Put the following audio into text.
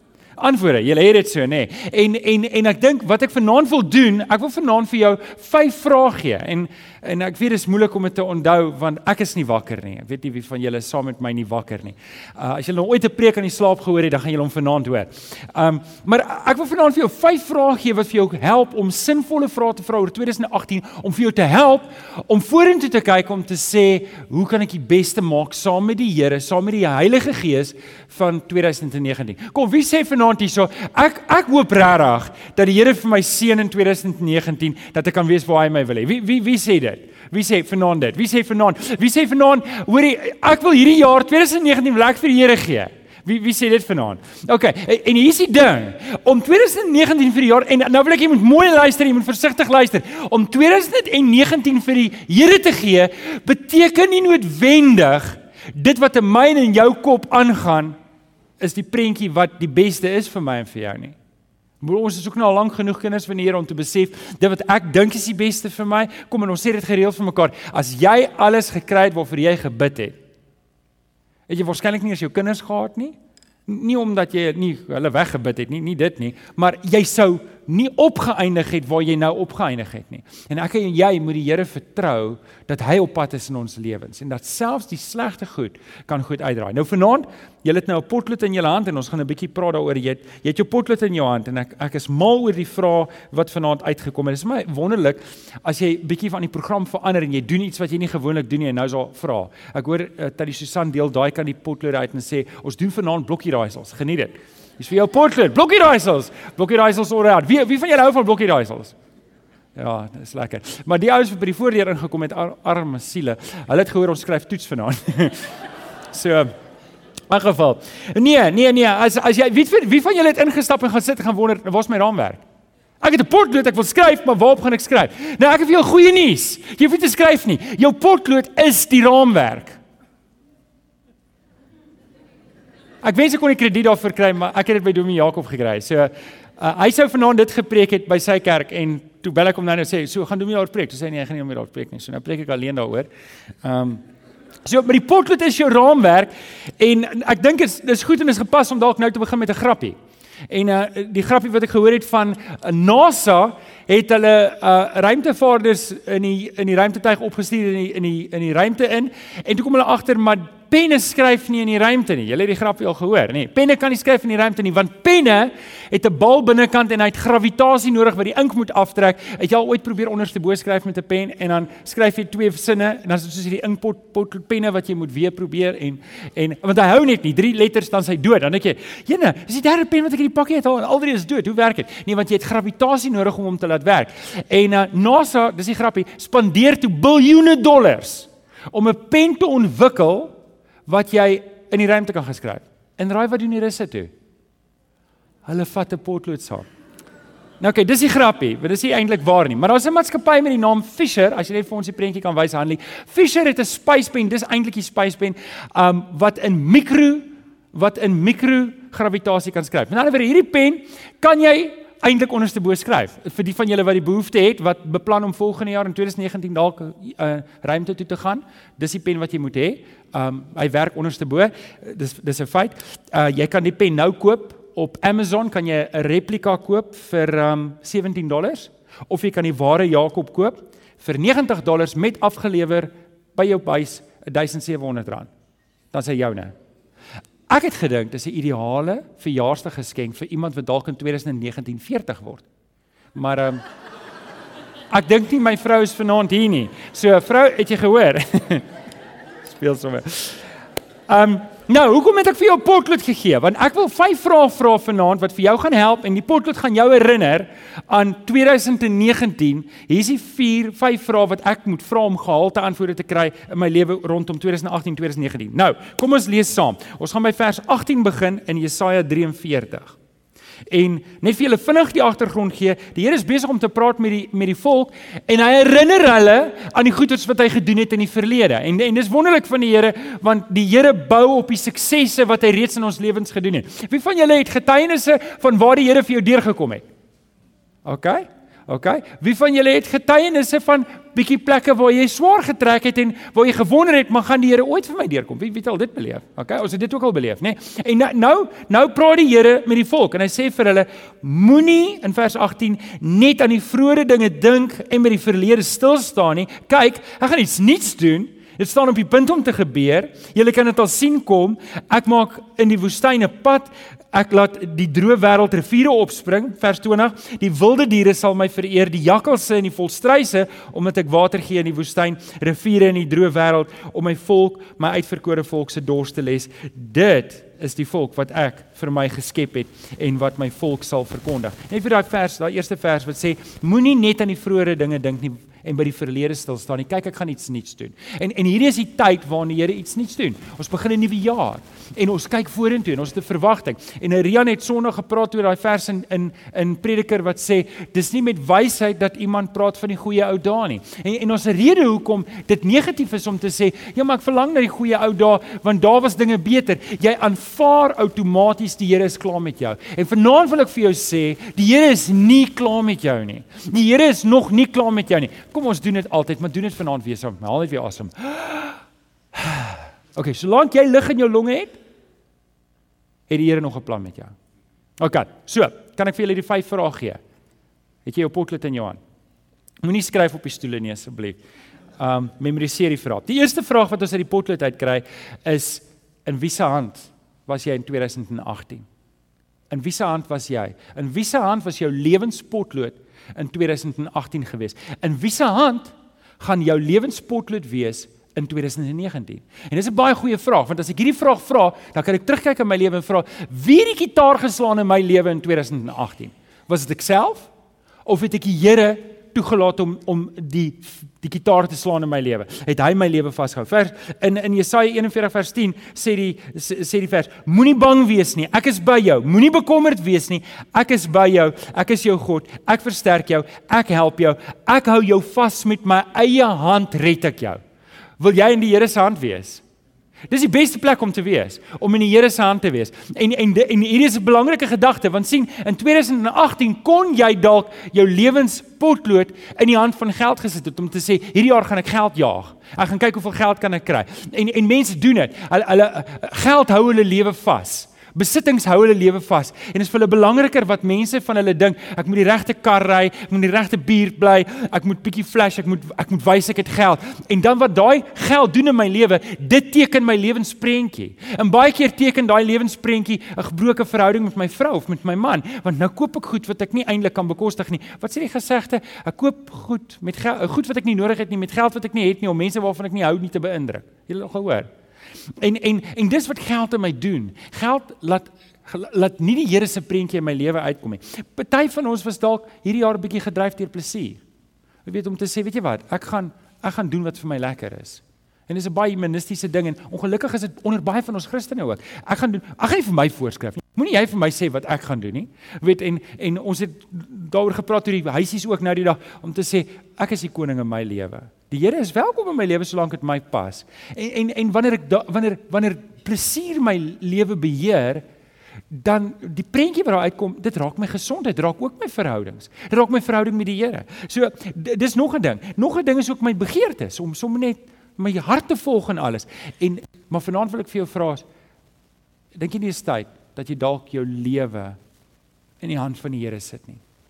antwoorde. Jy het dit so nê. En en en ek dink wat ek vanaand wil doen, ek wil vanaand vir jou vyf vrae gee. En En ek weet dit is moeilik om dit te onthou want ek is nie wakker nie. Ek weet nie wie van julle saam met my nie wakker nie. Uh as jy nou ooit 'n preek aan die slaap gehoor het, dan gaan jy hom vanaand hoor. Um maar ek wil vanaand vir jou vyf vrae gee wat vir jou help om sinvolle vrae te vra oor 2018 om vir jou te help om vorentoe te kyk om te sê, hoe kan ek die beste maak saam met die Here, saam met die Heilige Gees van 2019. Kom, wie sê vanaand hierso, ek ek hoop regtig dat die Here vir my seën in 2019 dat ek kan weet waar hy my wil hê. Wie wie wie sê dit? Dit? Wie sê vanaand dit? Wie sê vanaand? Wie sê vanaand, hoorie, ek wil hierdie jaar 2019 lekker vir die Here gee. Wie wie sê dit vanaand? OK, en hier is die ding. Om 2019 vir die jaar en nou wil ek jy moet mooi luister, jy moet versigtig luister. Om 2019 vir die Here te gee beteken nie noodwendig dit wat in my en jou kop aangaan is die prentjie wat die beste is vir my en vir jou nie. Maar ons is ook nou al lank genoeg kinders van die Here om te besef dit wat ek dink is die beste vir my. Kom en ons sê dit gereeld vir mekaar. As jy alles gekry het waarvoor jy gebid het, het jy waarskynlik nie eens jou kinders gehad nie. Nie omdat jy nie hulle weggebid het nie, nie dit nie, maar jy sou nie opgeëindig het waar jy nou opgeëindig het nie. En ek en jy moet die Here vertrou dat hy op pad is in ons lewens en dat selfs die slegte goed kan goed uitdraai. Nou vanaand, jy het nou 'n potlood in jou hand en ons gaan 'n bietjie praat daaroor. Jy het jy het jou potlood in jou hand en ek ek is mal oor die vrae wat vanaand uitgekom het. Dit is my wonderlik as jy bietjie van die program verander en jy doen iets wat jy nie gewoonlik doen nie en nou is daar vra. Ek hoor uh, dat die Susan deel daai kan die potlood uit en sê ons doen vanaand blokkie raaisels. Geniet dit. Dis vir jou potlood. Blokkie raaisels. Blokkie raaisels oor uit. Wie wie van julle hou van blokkie raaisels? Ja, dit is lekker. Maar die ouens wat by die voordeur ingekom het, ar arme siele. Hulle het gehoor ons skryf toets vanaand. so in geval. Nee, nee, nee. As as jy wie wie van julle het ingestap en gaan sit en gaan wonder, waar's my raamwerk? Ek het 'n potlood, ek wil skryf, maar waarop gaan ek skryf? Nou ek het vir jou goeie nuus. Jy hoef nie te skryf nie. Jou potlood is die raamwerk. Ek wens ek kon die krediet daarvoor kry, maar ek het dit by Dominee Jakob gekry. So uh, hy sou vanaand dit gepreek het by sy kerk en toe bel ek hom nou en sê, "So, gaan jy daar preek?" Toe sê hy, "Nee, ek gaan nie meer daar preek nie." So nou preek ek alleen daaroor. Ehm um, So met die potlood is jou raamwerk en ek dink dit is dis goed en is gepas om dalk nou te begin met 'n grappie. En uh die grappie wat ek gehoor het van uh, NASA het hulle uh ruimtevaarders in die in die ruimtetuig opgestuur in die in die in die ruimte in en toe kom hulle agter maar penne skryf nie in die ruimte nie. Julle het die grapjie al gehoor, nê? Penne kan nie skryf in die ruimte nie want penne het 'n bal binnekant en hy het gravitasie nodig wat die ink moet aftrek. Het jy al ooit probeer onderste bo skryf met 'n pen en dan skryf jy twee sinne en dan is dit soos hierdie inkpot pot penne wat jy moet weer probeer en en want hy hou net nie drie letters dan sy dood. Dan dink jy, "Jene, is die derde pen wat ek in die pakkie het al en al drie is dood. Hoe werk dit?" Nee, want jy het gravitasie nodig om hom te laat werk. En uh, NASA, dis die grappie, spandeer toe biljoene dollars om 'n pen te ontwikkel wat jy in die ruimte kan geskryf. En raai wat doen die russe toe? Hulle vat 'n potlood saam. Nou okay, dis die grappie, want dis nie eintlik waar nie, maar daar's 'n maatskappy met die naam Fisher, as jy net vir ons die prentjie kan wys Hanlie. Fisher het 'n spyspen, dis eintlik die spyspen, um wat in mikro wat in mikrogravitasie kan skryf. Met ander woorde, hierdie pen kan jy eintlik onderste bo skryf. Vir die van julle wat die behoefte het wat beplan om volgende jaar in 2019 dalk 'n uh, ruimte toe te gaan, dis die pen wat jy moet hê. Um hy werk onderste bo. Dis dis 'n feit. Uh jy kan die pen nou koop op Amazon kan jy 'n replika koop vir um 17 dollars of jy kan die ware Jakob koop vir 90 dollars met afgelewer by jou huis 1700 rand. Dan sê joune. Ek het gedink dis 'n ideale verjaarsdaggeskenk vir iemand wat dalk in 2019 40 word. Maar ehm um, ek dink nie my vrou is vanaand hier nie. So vrou, het jy gehoor? Speel sommer. Ehm um, Nou, hoekom het ek vir jou 'n potlood gegee? Want ek wil vyf vrae vra vanaand wat vir jou gaan help en die potlood gaan jou herinner aan 2019. Hier is die vier, vyf vrae wat ek moet vra om gehalte antwoorde te kry in my lewe rondom 2018 2019. Nou, kom ons lees saam. Ons gaan by vers 18 begin in Jesaja 43. En net vir julle vinnig die agtergrond gee, die Here is besig om te praat met die met die volk en hy herinner hulle aan die goeders wat hy gedoen het in die verlede. En en dis wonderlik van die Here want die Here bou op die suksesse wat hy reeds in ons lewens gedoen het. Wie van julle het getuienisse van waar die Here vir jou deurgekom het? OK? OK? Wie van julle het getuienisse van bietjie plekke waar jy swaar getrek het en waar jy gewonder het, maar gaan die Here ooit vir my deurkom? Wie wie het al dit beleef? OK? Ons het dit ook al beleef, nê? Nee? En nou, nou nou praat die Here met die volk en hy sê vir hulle: Moenie in vers 18 net aan die vroeë dinge dink en met die verlede stil staan nie. Kyk, ek gaan iets nuuts doen. Dit staan op die punt om te gebeur. Julle kan dit al sien kom. Ek maak in die woestyn 'n pad. Ek laat die droë wêreld riviere opspring, vers 20. Die wilde diere sal my vereer, die jakkalse en die volstruise, omdat ek water gee in die woestyn, riviere in die droë wêreld om my volk, my uitverkore volk se dors te les. Dit is die volk wat ek vir my geskep het en wat my volk sal verkondig. Net vir daai vers, daai eerste vers wat sê moenie net aan die vroeë dinge dink nie, en by die verlede stil staan nie. Kyk, ek gaan iets nuuts doen. En en hierdie is die tyd waarin die Here iets nuuts doen. Ons begin 'n nuwe jaar en ons kyk vorentoe en ons het 'n verwagting. En Rian het Sondag gepraat oor daai vers in in in Prediker wat sê dis nie met wysheid dat iemand praat van die goeie ou dae nie. En en ons rede hoekom dit negatief is om te sê, ja, maar ek verlang na die goeie ou dae want daar was dinge beter. Jy aanvaar outomaties die Here is klaar met jou. En vanaand wil ek vir jou sê, die Here is nie klaar met jou nie. Die Here is nog nie klaar met jou nie. Kom ons doen dit altyd, maar doen dit vanaand weer saam. Haal net weer asem. Okay, solank jy lug in jou longe het, het die Here nog 'n plan met jou. Okay. So, kan ek vir julle die vyf vrae gee? Het jy jou potlood in jou hand? Moenie skryf op die stoele nie asseblief. Um memoriseer die vrae. Die eerste vraag wat ons uit die potlood uit kry is in wie se hand was jy in 2018? In wie se hand was jy? In wie se hand was jou lewenspotlood in 2018 gewees. In wie se hand gaan jou lewenspotlood wees in 2019? En dis 'n baie goeie vraag want as ek hierdie vraag vra, dan kan ek terugkyk in my lewe en vra, wie het die gitaar geslaan in my lewe in 2018? Was dit ek self of het ek die Here toegelaat om om die die gitaar te slaan in my lewe. Het hy my lewe vasgehou. Vers in in Jesaja 41 vers 10 sê die sê die vers: Moenie bang wees nie. Ek is by jou. Moenie bekommerd wees nie. Ek is by jou. Ek is jou God. Ek versterk jou. Ek help jou. Ek hou jou vas met my eie hand red ek jou. Wil jy in die Here se hand wees? Dis die beste plek om te wees, om in die Here se hand te wees. En en en hierdie is 'n belangrike gedagte want sien, in 2018 kon jy dalk jou lewenspotlood in die hand van geld gesit het om te sê hierdie jaar gaan ek geld jaag. Ek gaan kyk hoeveel geld kan ek kry. En en mense doen dit. Hulle, hulle geld hou hulle lewe vas. Besittings hou hulle lewe vas en dit is vir hulle belangriker wat mense van hulle dink. Ek moet die regte kar ry, ek moet die regte buurt bly, ek moet bietjie flash, ek moet ek moet wys ek het geld. En dan wat daai geld doen in my lewe, dit teken my lewensprentjie. En baie keer teken daai lewensprentjie 'n gebroke verhouding met my vrou of met my man, want nou koop ek goed wat ek nie eintlik kan bekostig nie. Wat sê die gesegde? Ek koop goed met geld, goed wat ek nie nodig het nie, met geld wat ek nie het nie om mense waarvan ek nie hou nie te beïndruk. Jy het al gehoor? En en en dis wat geld in my doen. Geld laat laat nie die Here se prentjie in my lewe uitkom nie. Party van ons was dalk hierdie jaar 'n bietjie gedryf deur plesier. Jy weet om te sê, weet jy wat? Ek gaan ek gaan doen wat vir my lekker is. En dis 'n baie humanistiese ding en ongelukkig is dit onder baie van ons Christene ook. Ek gaan doen ek gaan nie vir my voorskryf nie. Moenie jy vir my sê wat ek gaan doen nie. Weet en en ons het daaroor gepraat oor die huisies ook nou die dag om te sê ek is die koning in my lewe. Die Here is welkom in my lewe solank dit my pas. En en en wanneer ek da, wanneer wanneer plesier my lewe beheer, dan die prentjie wat daar uitkom, dit raak my gesondheid, raak ook my verhoudings. Dit raak my verhouding met die Here. So dis nog 'n ding. Nog 'n ding is ook my begeertes om sommer net my hart te volg en alles. En maar vanaand wil ek vir jou vra, dink jy nie is tyd dat jy dalk jou lewe in die hand van die Here sit nie?